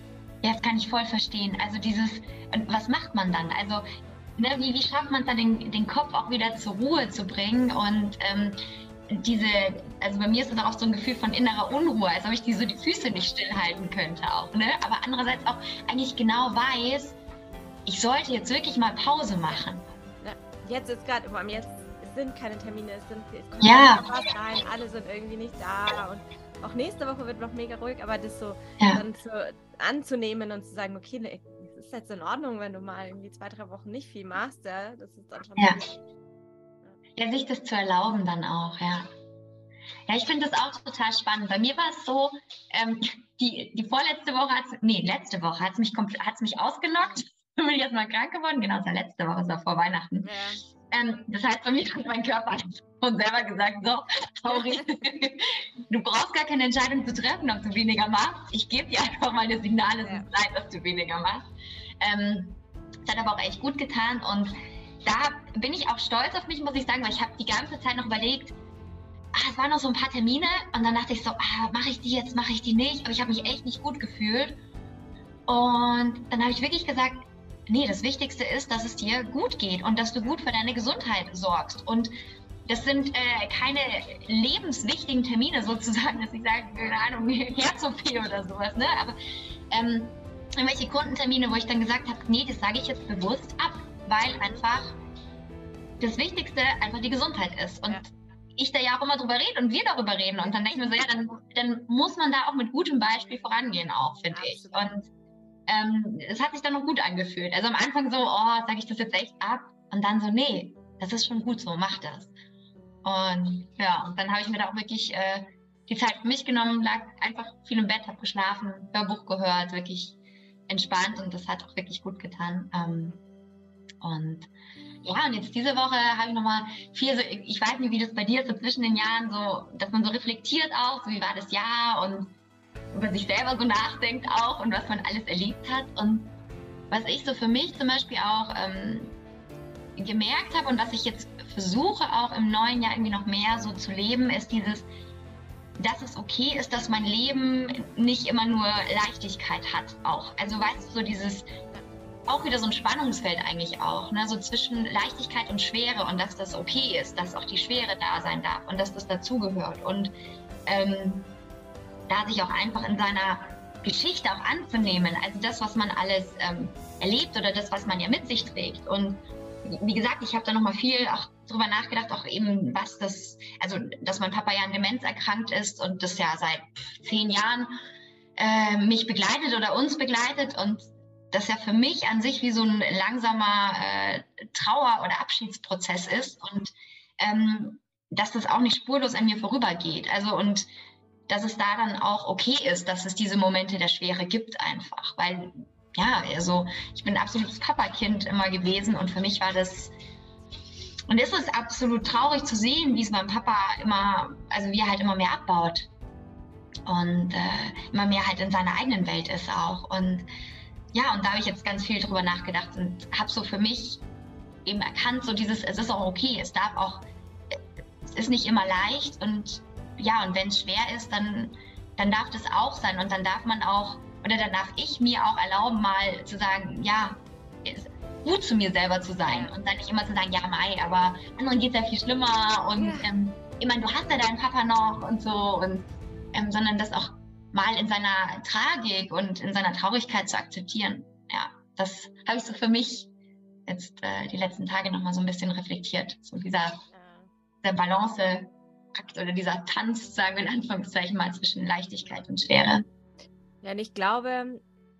ja, das kann ich voll verstehen. Also dieses, was macht man dann? Also ne, wie, wie schafft man es dann, den, den Kopf auch wieder zur Ruhe zu bringen und ähm, diese, also bei mir ist das auch so ein Gefühl von innerer Unruhe, als ob ich diese die Füße nicht stillhalten könnte auch, ne? Aber andererseits auch eigentlich genau weiß, ich sollte jetzt wirklich mal Pause machen. Jetzt ist gerade, jetzt sind keine Termine, es sind es kommt ja. rein, alle sind irgendwie nicht da und auch nächste Woche wird noch mega ruhig, aber das so ja. dann zu, anzunehmen und zu sagen, okay, ne, ist jetzt in Ordnung, wenn du mal irgendwie zwei, drei Wochen nicht viel machst, ja, das ist dann schon. Ja. ja, sich das zu erlauben dann auch, ja. Ja, ich finde das auch total spannend. Bei mir war es so, ähm, die, die vorletzte Woche hat nee, letzte Woche hat es mich, mich ausgenockt. Bin ich erstmal krank geworden. Genau, es war letzte Woche, es war vor Weihnachten. Ja. Ähm, das heißt, bei mir hat mein Körper von selber gesagt, so, sorry, du brauchst gar keine Entscheidung zu treffen, ob du weniger machst. Ich gebe dir einfach mal das Signal, es ja. ist Zeit, dass du weniger machst. Ähm, das hat aber auch echt gut getan und da bin ich auch stolz auf mich, muss ich sagen, weil ich habe die ganze Zeit noch überlegt, ah, es waren noch so ein paar Termine und dann dachte ich so, ah, mache ich die jetzt, mache ich die nicht, aber ich habe mich echt nicht gut gefühlt. Und dann habe ich wirklich gesagt, nee, das Wichtigste ist, dass es dir gut geht und dass du gut für deine Gesundheit sorgst. Und das sind äh, keine lebenswichtigen Termine sozusagen, dass ich sage, keine Ahnung, Herz-OP oder sowas, ne? Aber ähm, irgendwelche Kundentermine, wo ich dann gesagt habe, nee, das sage ich jetzt bewusst ab, weil einfach das Wichtigste einfach die Gesundheit ist. Und ja. ich da ja auch immer drüber rede und wir darüber reden. Und dann denke ich mir so, ja, dann, dann muss man da auch mit gutem Beispiel vorangehen auch, finde ich. Und ähm, es hat sich dann noch gut angefühlt. Also am Anfang so, oh, sage ich das jetzt echt ab? Und dann so, nee, das ist schon gut so, mach das. Und ja, und dann habe ich mir da auch wirklich äh, die Zeit für mich genommen, lag einfach viel im Bett, habe geschlafen, Hörbuch gehört, wirklich entspannt und das hat auch wirklich gut getan. Ähm, und ja, und jetzt diese Woche habe ich nochmal viel, so, ich weiß nicht, wie das bei dir ist, so zwischen den Jahren, so, dass man so reflektiert auch, so wie war das Jahr und über sich selber so nachdenkt auch und was man alles erlebt hat. Und was ich so für mich zum Beispiel auch ähm, gemerkt habe und was ich jetzt versuche auch im neuen Jahr irgendwie noch mehr so zu leben, ist dieses, dass es okay ist, dass mein Leben nicht immer nur Leichtigkeit hat auch. Also weißt du, so dieses, auch wieder so ein Spannungsfeld eigentlich auch, ne? so zwischen Leichtigkeit und Schwere und dass das okay ist, dass auch die Schwere da sein darf und dass das dazugehört. Und ähm, da sich auch einfach in seiner Geschichte auch anzunehmen, also das, was man alles ähm, erlebt oder das, was man ja mit sich trägt. Und wie gesagt, ich habe da nochmal viel auch drüber nachgedacht, auch eben, was das, also dass mein Papa ja an Demenz erkrankt ist und das ja seit zehn Jahren äh, mich begleitet oder uns begleitet und das ja für mich an sich wie so ein langsamer äh, Trauer- oder Abschiedsprozess ist und ähm, dass das auch nicht spurlos an mir vorübergeht. Also und dass es da dann auch okay ist, dass es diese Momente der Schwere gibt einfach. Weil, ja, also ich bin ein absolutes Papa-Kind immer gewesen und für mich war das. Und es ist absolut traurig zu sehen, wie es meinem Papa immer, also wie er halt immer mehr abbaut. Und äh, immer mehr halt in seiner eigenen Welt ist auch. Und ja, und da habe ich jetzt ganz viel drüber nachgedacht und habe so für mich eben erkannt, so dieses, es ist auch okay, es darf auch, es ist nicht immer leicht und ja, und wenn es schwer ist, dann, dann darf das auch sein und dann darf man auch, oder dann darf ich mir auch erlauben, mal zu sagen, ja, gut zu mir selber zu sein und dann nicht immer zu sagen, ja, Mai, aber anderen geht es ja viel schlimmer und ja. ähm, ich meine, du hast ja deinen Papa noch und so und ähm, sondern das auch mal in seiner Tragik und in seiner Traurigkeit zu akzeptieren. Ja, das habe ich so für mich jetzt äh, die letzten Tage nochmal so ein bisschen reflektiert. So dieser, ja. der Balanceakt oder dieser Tanz, sagen wir in Anführungszeichen mal, zwischen Leichtigkeit und Schwere. Ja, und ich glaube,